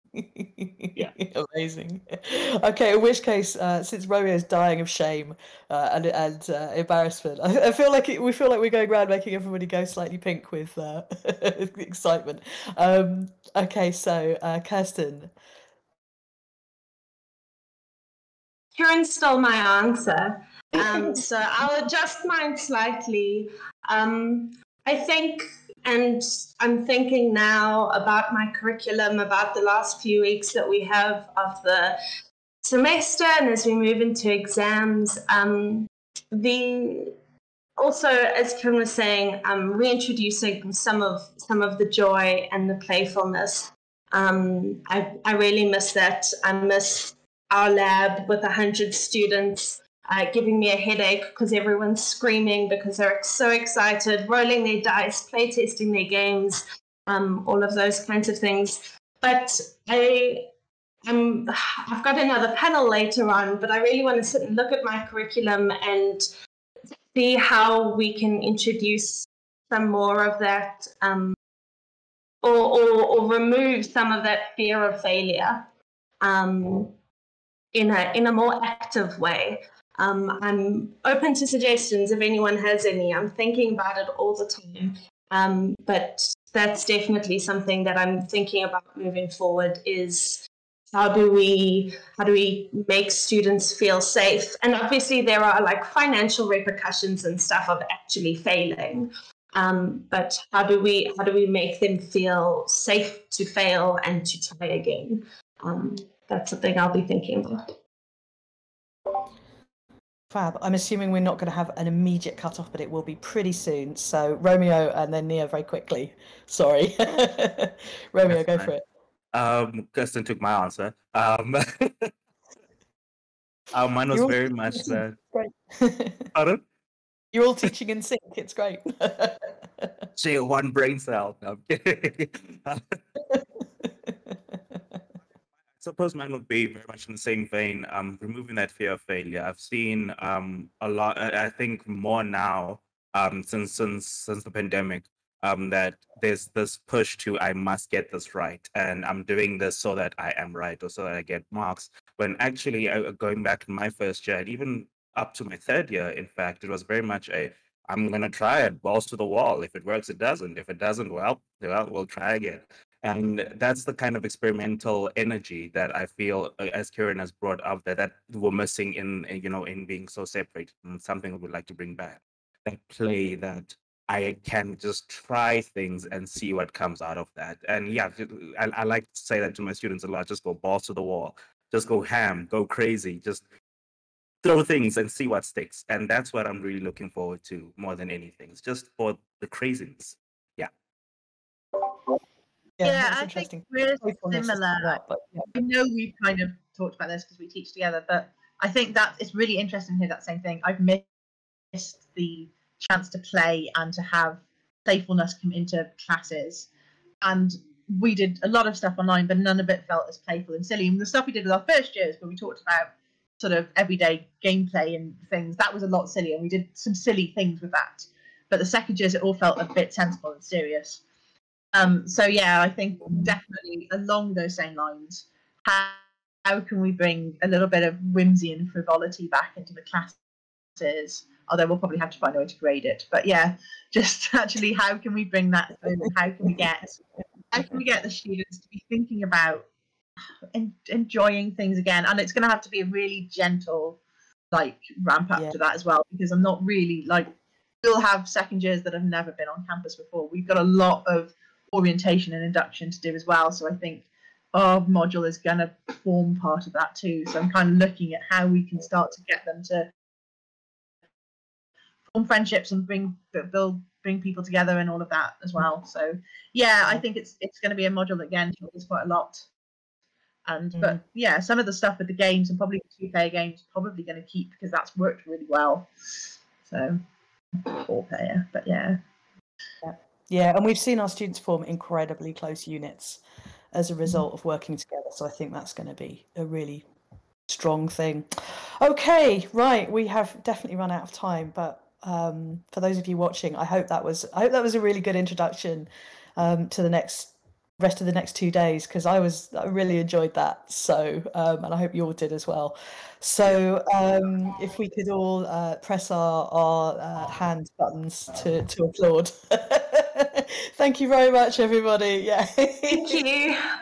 Yeah. Amazing. Okay, in which case, uh, since Romeo is dying of shame uh, and and uh, embarrassment, I, I, feel like it, we feel like we're going around making everybody go slightly pink with uh, excitement. Um, okay, so uh, Kirsten. Kieran stole my answer, um, so I'll adjust mine slightly. Um, I think and I'm thinking now about my curriculum, about the last few weeks that we have of the semester, and as we move into exams. Um, the also, as Kim was saying, um, reintroducing some of some of the joy and the playfulness. Um, I, I really miss that. I miss our lab with a hundred students uh, giving me a headache because everyone's screaming because they're so excited, rolling their dice, playtesting their games, um, all of those kinds of things. But I, I'm, I've got another panel later on, but I really want to sit and look at my curriculum and see how we can introduce some more of that um, or, or, or, remove some of that fear of failure um, in, a, in a more active way. Um, I'm open to suggestions if anyone has any. I'm thinking about it all the time. Um, but that's definitely something that I'm thinking about moving forward is how do we how do we make students feel safe and obviously there are like financial repercussions and stuff of actually failing um, but how do we how do we make them feel safe to fail and to try again that's something i'll be thinking about Fab. I'm assuming we're not going to have an immediate cut off, but it will be pretty soon. So Romeo and then Nia very quickly. Sorry. Romeo, go for it. Um, Kirsten took my answer. Um, uh, mine was very much that. Pardon? You're all teaching in sync. It's great. Share one brain cell. No, I'm kidding suppose mine would be very much in the same vein, um, removing that fear of failure. I've seen um, a lot, I think more now um, since since since the pandemic, um, that there's this push to I must get this right, and I'm doing this so that I am right or so that I get marks. When actually, uh, going back to my first year, and even up to my third year, in fact, it was very much a I'm gonna try it, balls to the wall. If it works, it doesn't. If it doesn't, well, well, we'll try again. And that's the kind of experimental energy that I feel, uh, as Kieran has brought up, that that we're missing in you know in being so separate. And something I would like to bring back. That play that I can just try things and see what comes out of that. And yeah, I, I like to say that to my students a lot. Just go balls to the wall. Just go ham. Go crazy. Just throw things and see what sticks. And that's what I'm really looking forward to more than anything. It's just for the craziness. Yeah. Yeah, I think we're similar. that, but, yeah. I know we've kind of talked about this because we teach together, but I think that it's really interesting to hear that same thing. I've missed the chance to play and to have playfulness come into classes. And we did a lot of stuff online, but none of it felt as playful and silly. And the stuff we did with our first years, where we talked about sort of everyday gameplay and things, that was a lot sillier. And we did some silly things with that. But the second years, it all felt a bit sensible and serious. Um, so yeah, I think definitely along those same lines, how, how can we bring a little bit of whimsy and frivolity back into the classes? Although we'll probably have to find a way to grade it. But yeah, just actually, how can we bring that through? How can we get how can we get the students to be thinking about en- enjoying things again? And it's going to have to be a really gentle, like ramp up Yeah. to that as well, because I'm not really like we'll have second years that have never been on campus before. We've got a lot of orientation and induction to do as well. So I think our module is going to form part of that too. So I'm kind of looking at how we can start to get them to form friendships and bring build bring people together and all of that as well. So yeah, I think it's it's going to be a module that again is quite a lot. And mm. but yeah, some of the stuff with the games and probably the two player games probably going to keep because that's worked really well. So four player, but yeah. Yeah, and we've seen our students form incredibly close units as a result of working together. So I think that's going to be a really strong thing. Okay, right, we have definitely run out of time, but um, for those of you watching, I hope that was I hope that was a really good introduction um, to the next rest of the next two days because I was I really enjoyed that. So um, and I hope you all did as well. So um, if we could all uh, press our our uh, hand buttons to to applaud. thank you very much, everybody. Yeah, Thank you.